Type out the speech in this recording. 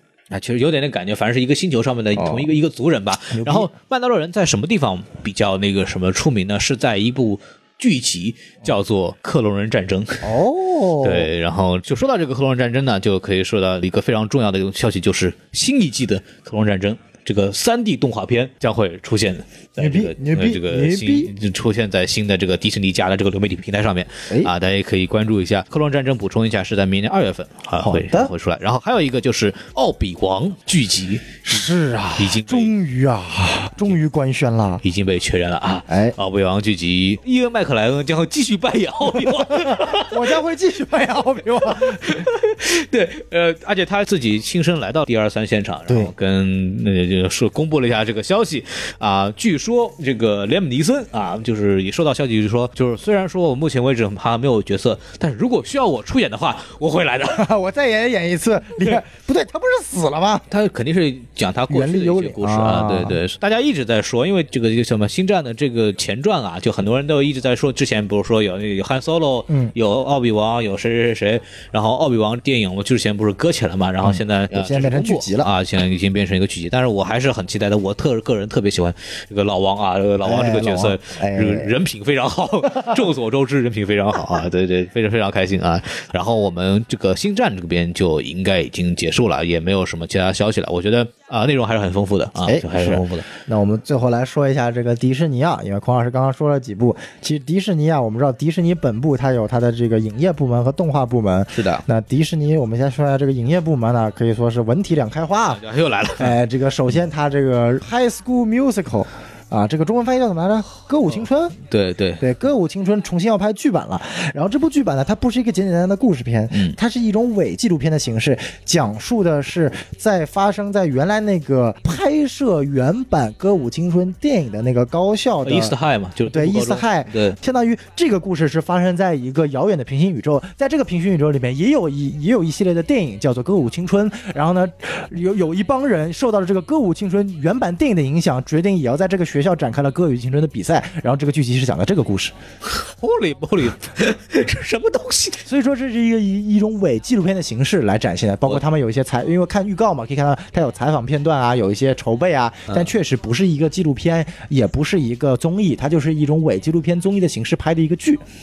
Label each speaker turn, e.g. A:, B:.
A: 啊，其实有点那感觉，反正是一个星球上面的同一个、一个族人吧。然后曼达洛人在什么地方比较那个什么出名呢？是在一部剧集叫做《克隆人战争》。
B: 哦，，
A: 对，然后就说到这个克隆人战争呢，就可以说到一个非常重要的一个消息，就是新一季的克隆人战争。这个三 D 动画片将会出现在这个
B: 牛逼
A: 呃这个
B: 牛逼
A: 新出现在新的这个迪士尼家的这个流媒体平台上面
B: 哎
A: 啊，大家也可以关注一下。克隆人战争补充一下，是在明年二月份啊
B: 好
A: 会
B: 的
A: 会出来。然后还有一个就是《奥比王》剧集
B: 是啊，
A: 已经被
B: 终于啊，终于官宣了。
A: 已经被确认了啊。
B: 哎
A: 奥比王剧集，伊恩麦克莱恩将会继续扮演奥比王。
B: 我将会继续扮演奥比王。
A: 对，呃，而且他自己亲身来到第二三现场，然
B: 对
A: 后跟那就是公布了一下这个消息啊。据说这个连姆尼森啊，就是也收到消息，就是说，就是虽然说我目前为止还没有角色，但是如果需要我出演的话，我会来的。
B: 我再演演一次，你看不对，他不是死了吗？
A: 他肯定是讲他过去的一些故事
B: 原力幽灵啊
A: 啊，对对，大家一直在说，因为这个什么《星战》的这个前传啊，就很多人都一直在说，之前比如说有有汉 Solo，
B: 嗯
A: 有奥比王，有谁谁谁，然后奥比王电影，我们之前不是搁浅了嘛，然后现在、呃
B: 嗯现在变成剧集了
A: 啊，现在已经变成一个剧集，但是我还是很期待的。我特个人特别喜欢这个老王啊，这个老王这个角色，
B: 哎老王哎
A: 这个人品非常好， 众所周知人品非常好 啊，对对，非常非常开心啊。然后我们这个星战这边就应该已经结束了，也没有什么其他消息了。我觉得啊，内容还是很丰富的啊，
B: 哎
A: 还是很
B: 是
A: 丰富的。
B: 那我们最后来说一下这个迪士尼啊，因为孔老师刚刚说了几部，其实迪士尼啊，我们知道迪士尼本部它有它的这个影业部门和动画部门。
A: 是的
B: 那迪士尼，我们先说一下这个影业部门呢，可以说是文体两开花啊。
A: 又来了，
B: 哎，这个首先它这个《High School Musical》啊，这个中文翻译叫什么来着？歌舞青春。
A: 对对
B: 对，《歌舞青春》重新要拍剧版了。然后这部剧版呢，它不是一个简简单单的故事片，它是一种伪纪录片的形式，讲述的是在发生在原来那个拍摄原版《歌舞青春》电影的那个高校的。
A: ，East High 嘛，就是
B: 对
A: 东部
B: 伊
A: 高
B: 斯
A: 中
B: 亥，
A: 对。
B: 相当于这个故事是发生在一个遥远的平行宇宙，在这个平行宇宙里面也有一也有一系列的电影叫做《歌舞青春》，然后呢，有有一帮人受到了这个《歌舞青春》原版电影的影响，决定也要在这个学校展开了歌舞青春的比赛，然后这个剧集是讲的这个故事，
A: Holy moly，这 什么东西？
B: 所以说这是一个一一种伪纪录片的形式来展现的，包括他们有一些采，因为看预告嘛，可以看到它有采访片段啊，有一些筹备啊，
A: 嗯
B: 但确实不是一个纪录片，也不是一个综艺，它就是一种伪纪录片综艺的形式拍的一个剧。